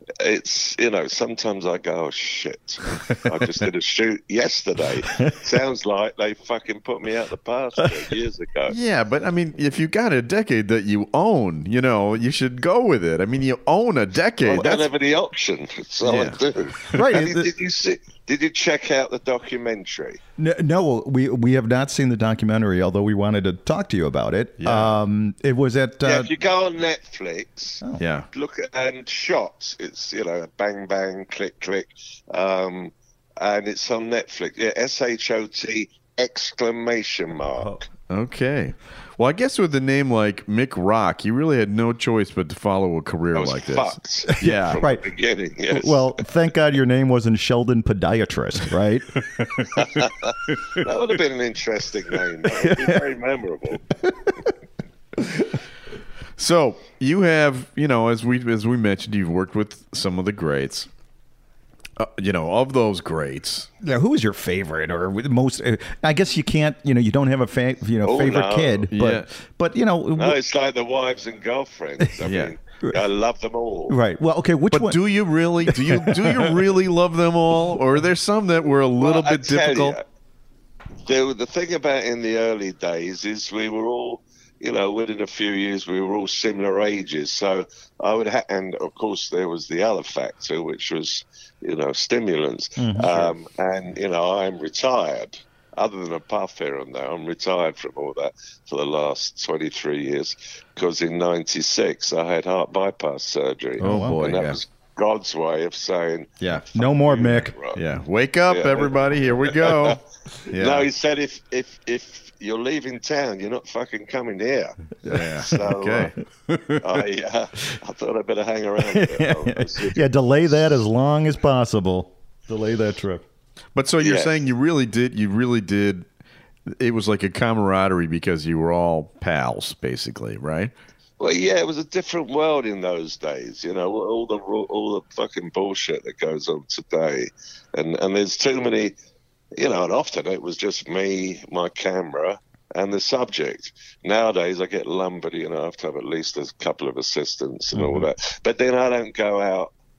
it's you know sometimes I go oh shit, I just did a shoot yesterday. Sounds like they fucking put me out the pasture years ago. Yeah, but I mean, if you got a decade that you own, you know, you should go with it. I mean, you own a decade. Well, I That's don't have any option, so Yeah. I do. Right, Did, is the- did you see? Did you check out the documentary? No, no, we we have not seen the documentary, although we wanted to talk to you about it. Um, it was at yeah, uh, if you go on Netflix, yeah. look at um, shots. It's you know bang bang click click, um, and it's on Netflix. Yeah, S H O T exclamation mark. Oh, Okay. Well, I guess with a name like Mick Rock, you really had no choice but to follow a career I was like this. fucked. Yeah. from Right. The beginning. Yes. well, thank God your name wasn't Sheldon Podiatrist, right? that would have been an interesting name. That would be very memorable. So you have, you know, as we as we mentioned, you've worked with some of the greats. Uh, you know, of those greats, yeah, who was your favorite or with most? uh, I guess you can't, you know, you don't have a fa- you know Oh, favorite no. kid, but Yeah. but you know, No, wh- it's like the wives and girlfriends. I Yeah. mean, I love them all. right? Well, okay, which but one? do you really do you do you really love them all, or are there some that were a little Well, I bit tell difficult? you, there were- the thing about in the early days is we were all, you know, within a few years we were all similar ages. So I would, ha- and of course there was the other factor, which was, you know, stimulants. um, and you know, I'm retired. Other than a puff here and there, I'm retired from all that for the last 23 years because in '96 I had heart bypass surgery. Oh, wow. And boy, that yeah. was God's way of saying, Yeah. no more Mick. right, Yeah. Wake up, Yeah. everybody. Here we go. Yeah. No, he said if if if you're leaving town, you're not fucking coming here. yeah. So okay. uh, I uh, I thought I better hang around. a bit longer, see if- Yeah, delay that as long as possible. Delay that trip. But so you're Yeah. saying you really did, you really did. It was like a camaraderie because you were all pals, basically, right? Well, yeah, it was a different world in those days. You know, all the all the fucking bullshit that goes on today, and and there's too many. You know, and often it was just me, my camera, and the subject. Nowadays, I get lumbered. You know, I have to have at least a couple of assistants and all that. But then I don't go out